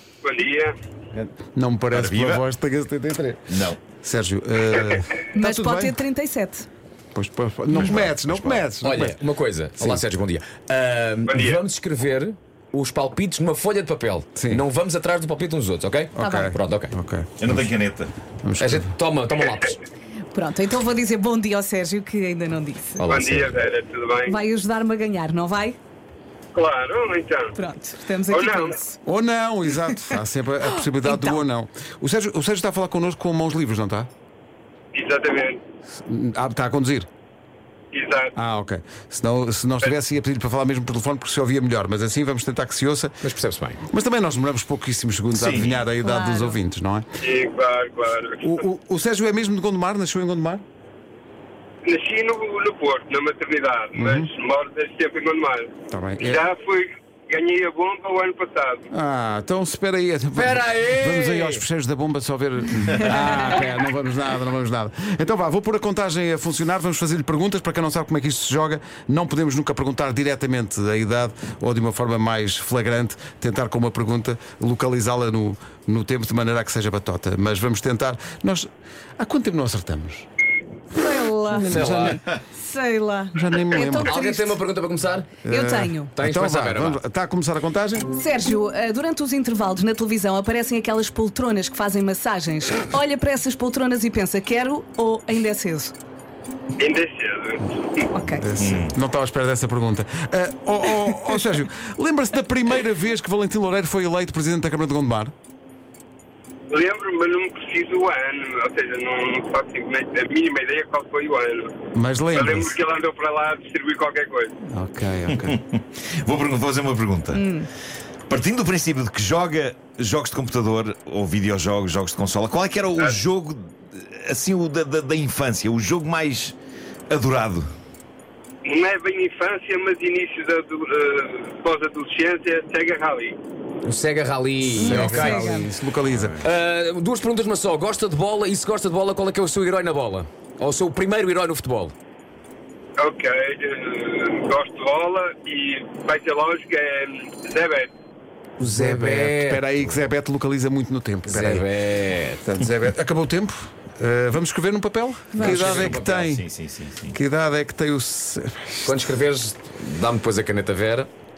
Bom dia. Não me parece Ora, pela viva. voz que tenha 73. Não. Sérgio, eh, Mas tudo pode bem? ter 37. pois, pois, pois, não cometes, não cometes. não Olha, cometes. uma coisa. Olá, Sérgio, bom dia. Ahm, Bom dia. Vamos escrever os palpites numa folha de papel. Sim. Não vamos atrás do palpite uns dos outros, ok? Tá Ok. bem. Pronto, ok. Ok. Eu não tenho caneta. Vamos A gente toma, toma um lápis. Pronto, então vou dizer bom dia ao Sérgio, que ainda não disse. Olá, Bom dia, Vera. Tudo bem? Vai ajudar-me a ganhar, não vai? Claro, então. Pronto, estamos aqui Ou com não. isso. Ou não, exato. Há sempre a possibilidade Então. do ou não. O Sérgio, o Sérgio está a falar connosco com mãos livres, não está? Exatamente. Ah, está a conduzir. Exato. Ah, ok. Se não, se não estivesse, ia pedir para falar mesmo por telefone porque se ouvia melhor. Mas assim vamos tentar que se ouça. Mas percebe-se bem. Mas também nós demoramos pouquíssimos segundos a Sim. adivinhar a idade Claro. dos ouvintes, não é? Sim, claro, claro. O, o- o Sérgio é mesmo de Gondomar? Nasceu em Gondomar? Nasci no, no Porto, na maternidade, mas moro desde sempre em Gondomar. Tá bem. Uhum. É- Já fui, ganhei a bomba o ano passado. Ah, então espera aí. Espera aí! Vamos aí aos fecheiros da bomba só ver. Ah, pera, não vamos nada, não vamos nada. Então vá, vou pôr a contagem a funcionar, vamos fazer-lhe perguntas. Para quem não sabe como é que isto se joga, não podemos nunca perguntar diretamente a idade ou de uma forma mais flagrante, tentar com uma pergunta localizá-la no, no tempo de maneira a que seja batota. Mas vamos tentar. Nós. Há quanto tempo não acertamos? Sei lá, Sei lá. sei lá. Já nem me É lembro. tão Alguém triste. tem uma pergunta para começar? Eu tenho. Tens, Então mas vá, à beira, vamos- está a começar a contagem? Sérgio, eh, durante os intervalos na televisão aparecem aquelas poltronas que fazem massagens. Olha para essas poltronas e pensa, quero ou ainda é cedo? Ainda é cedo. Ok. É Não estava à espera dessa pergunta. Ah, ó, ó, ó, Sérgio, lembra-se da primeira vez que Valentim Loureiro foi eleito presidente da Câmara de Gondomar? Lembro-me, mas não me preciso o ano. Ou seja, não, não faço simplesmente a mínima ideia qual foi o ano. Mas Eu lembro lembra-se. que ele andou para lá a distribuir qualquer coisa. Ok, ok. Vou, pergun- vou fazer uma pergunta. Hum. Partindo do princípio de que joga jogos de computador ou videojogos, jogos de consola, qual é que era o jogo, assim, o da, da- da infância, o jogo mais adorado? Não é bem infância, mas início da adu- eh, pós-adolescência, Sega Rally. O Sega Rally. Sega ok. Rally. Ali se localiza. Ah, duas perguntas, mas só. Gosta de bola e se gosta de bola, qual é que é o seu herói na bola? Ou o seu primeiro herói no futebol? Ok, eh, gosto de bola e vai ser lógico é hum, Zé Beto. O Zé Beto. Espera aí que Zé Beto localiza muito no tempo. Espera Zé aí. Beto. Portanto, Zé Beto- Acabou o tempo? Ah, vamos escrever num papel? que idade escrever é num que papel, tem? Ah, Sim, sim, sim. sim. Que idade é que tem o. Se- Quando escreveres, dá-me depois a caneta Vera.